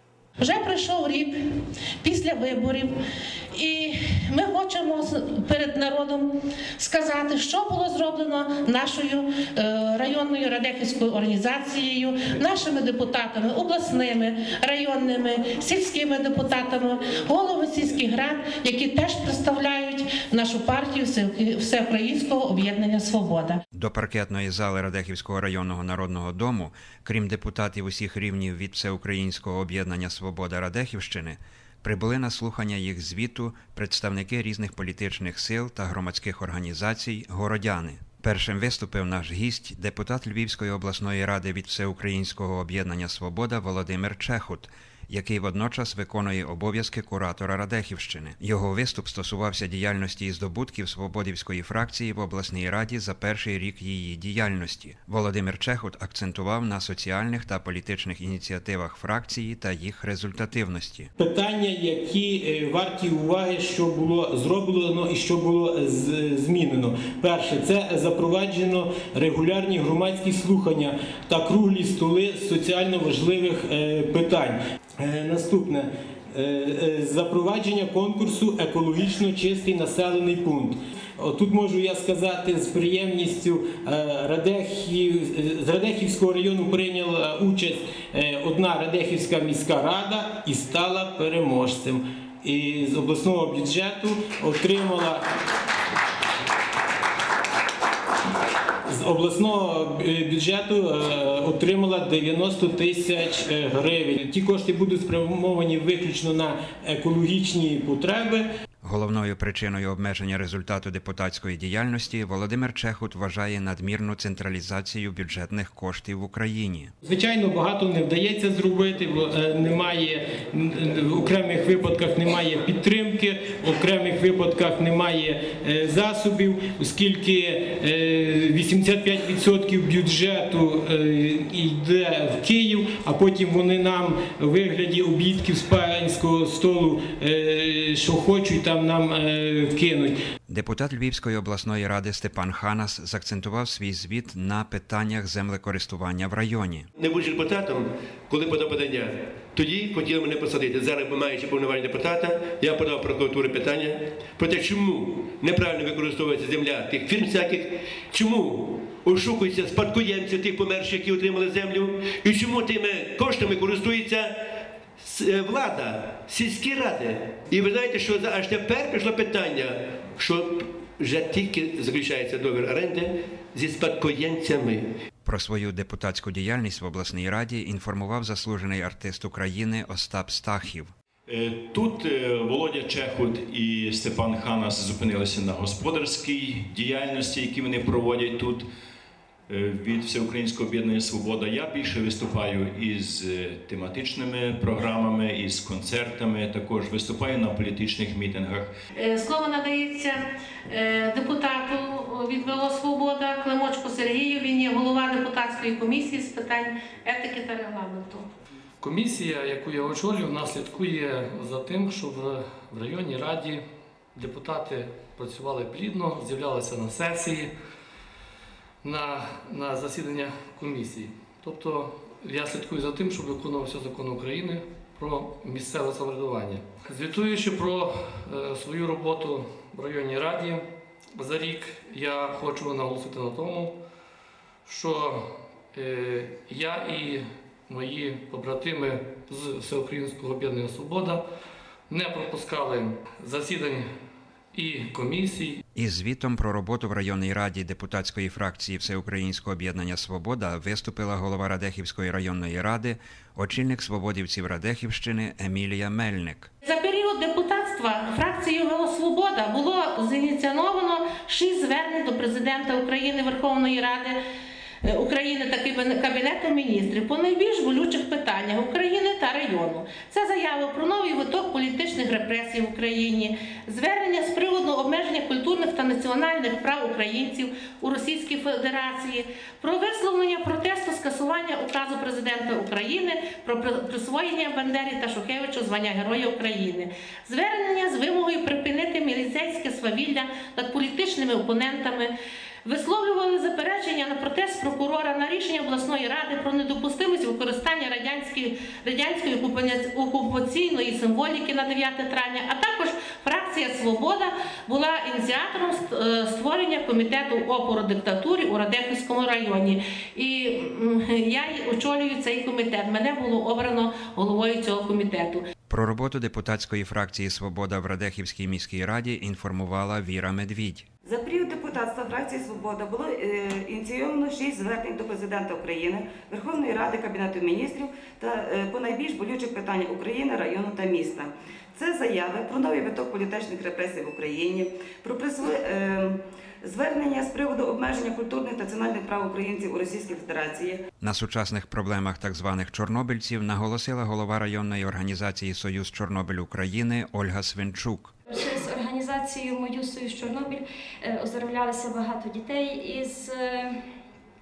Вже пройшов рік після виборів, і ми хочемо перед народом сказати, що було зроблено нашою е, районною радехівською організацією, нашими депутатами, обласними, районними, сільськими депутатами, головами сільських рад, які теж представляють нашу партію Все- Всеукраїнського об'єднання Свобода. До паркетної зали Радехівського районного народного дому, крім депутатів усіх рівнів від Всеукраїнського об'єднання Свобода Радехівщини, прибули на слухання їх звіту представники різних політичних сил та громадських організацій городяни. Першим виступив наш гість, депутат Львівської обласної ради від Всеукраїнського об'єднання Свобода Володимир Чехут, який водночас виконує обов'язки куратора Радехівщини. Його виступ стосувався діяльності і здобутків свободівської фракції в обласній раді за перший рік її діяльності. Володимир Чехут акцентував на соціальних та політичних ініціативах фракції та їх результативності. Питання, які е, варті уваги, що було зроблено і що було змінено. Перше, це запроваджено регулярні громадські слухання та круглі столи соціально важливих е, питань. Е, Наступне. е, е, Запровадження конкурсу екологічно чистий населений пункт. Тут можу я сказати з приємністю Радехів, з Радехівського району прийняла участь одна Радехівська міська рада і стала переможцем. І з обласного бюджету отримала обласного бюджету е, отримала 90 тисяч е, гривень. Ті кошти будуть спрямовані виключно на екологічні потреби. Головною причиною обмеження результату депутатської діяльності Володимир Чехут вважає надмірну централізацію бюджетних коштів в Україні. Звичайно, багато не вдається зробити, бо е, немає в окремих випадках немає підтримки, в окремих випадках немає е, засобів, оскільки е, 85% бюджету е, йде в Київ, а потім вони нам у вигляді обідків з панського столу, е, що хочуть, там нам е, кинуть. Депутат Львівської обласної ради Степан Ханас закцентував свій звіт на питаннях землекористування в районі. не будеш депутатом, коли подав подання. Тоді хотіли мене посадити. Зараз, маючи повноваження депутата, я подав в прокуратуру питання про те, чому неправильно використовується земля тих фірм всяких, чому ошукуються спадкоємці тих померших, які отримали землю, і чому тими коштами е, влада, сільські ради. І ви знаєте, що за- аж тепер пішло питання, що вже тільки заключається договір оренди зі спадкоємцями. Про свою депутатську діяльність в обласній раді інформував заслужений артист України Остап Стахів. Е, Тут е, Володя Чехут і Степан Ханас зупинилися на господарській діяльності, які вони проводять тут е, від Всеукраїнського об'єднання Свобода. Я більше виступаю із е, тематичними програмами, із концертами. Також виступаю на політичних мітингах. Е, Слово надається е, депутату від ВО Свобода Климочку Сергію. Він є голова депутатської комісії з питань етики та регламенту. Комісія, яку я очолюю, вона слідкує за тим, щоб в районній раді депутати працювали плідно, з'являлися на сесії, на, на засідання комісії. Тобто я слідкую за тим, щоб виконувався закон України про місцеве самоврядування. Звітуючи про е, свою роботу в районній раді за рік, я хочу наголосити на тому, що е, я і мої побратими з Всеукраїнського об'єднання Свобода не пропускали засідань і комісій, Із звітом про роботу в районній раді депутатської фракції Всеукраїнського об'єднання Свобода виступила голова Радехівської районної ради, очільник свободівців Радехівщини Емілія Мельник. За період депутатства фракцією «Голос Свобода було зініціовано шість звернень до президента України Верховної Ради України та Кабінету міністрів по найбільш болючих питаннях України та району. Це заява про новий виток політичних репресій в Україні, звернення з приводу обмеження культурних та національних прав українців у Російській Федерації, про висловлення протесту скасування указу президента України про присвоєння Бандері та Шухевичу звання Героя України, звернення з вимогою припинити міліцейське свавілля над політичними опонентами. Висловлювали заперечення на протест прокурора на рішення обласної ради про недопустимість використання радянської радянської окупаційної символіки на 9 травня, а також фракція Свобода була ініціатором е, створення комітету опору диктатурі у Радехівському районі. І я очолюю цей комітет. Мене було обрано головою цього комітету. Про роботу депутатської фракції Свобода в Радехівській міській раді інформувала Віра Медвідь. Депутатства фракції Свобода було е, ініційовано шість звернень до президента України, Верховної Ради Кабінету міністрів та е, по найбільш болючих питань України, району та міста. Це заяви про новий виток політичних репресій в Україні, про присво... е, звернення з приводу обмеження культурних та національних прав українців у Російській Федерації, На сучасних проблемах так званих чорнобильців наголосила голова районної організації Союз Чорнобиль України Ольга Свинчук. Через Моюсою Мою Союз Чорнобиль е, оздоровлялися багато дітей із, е,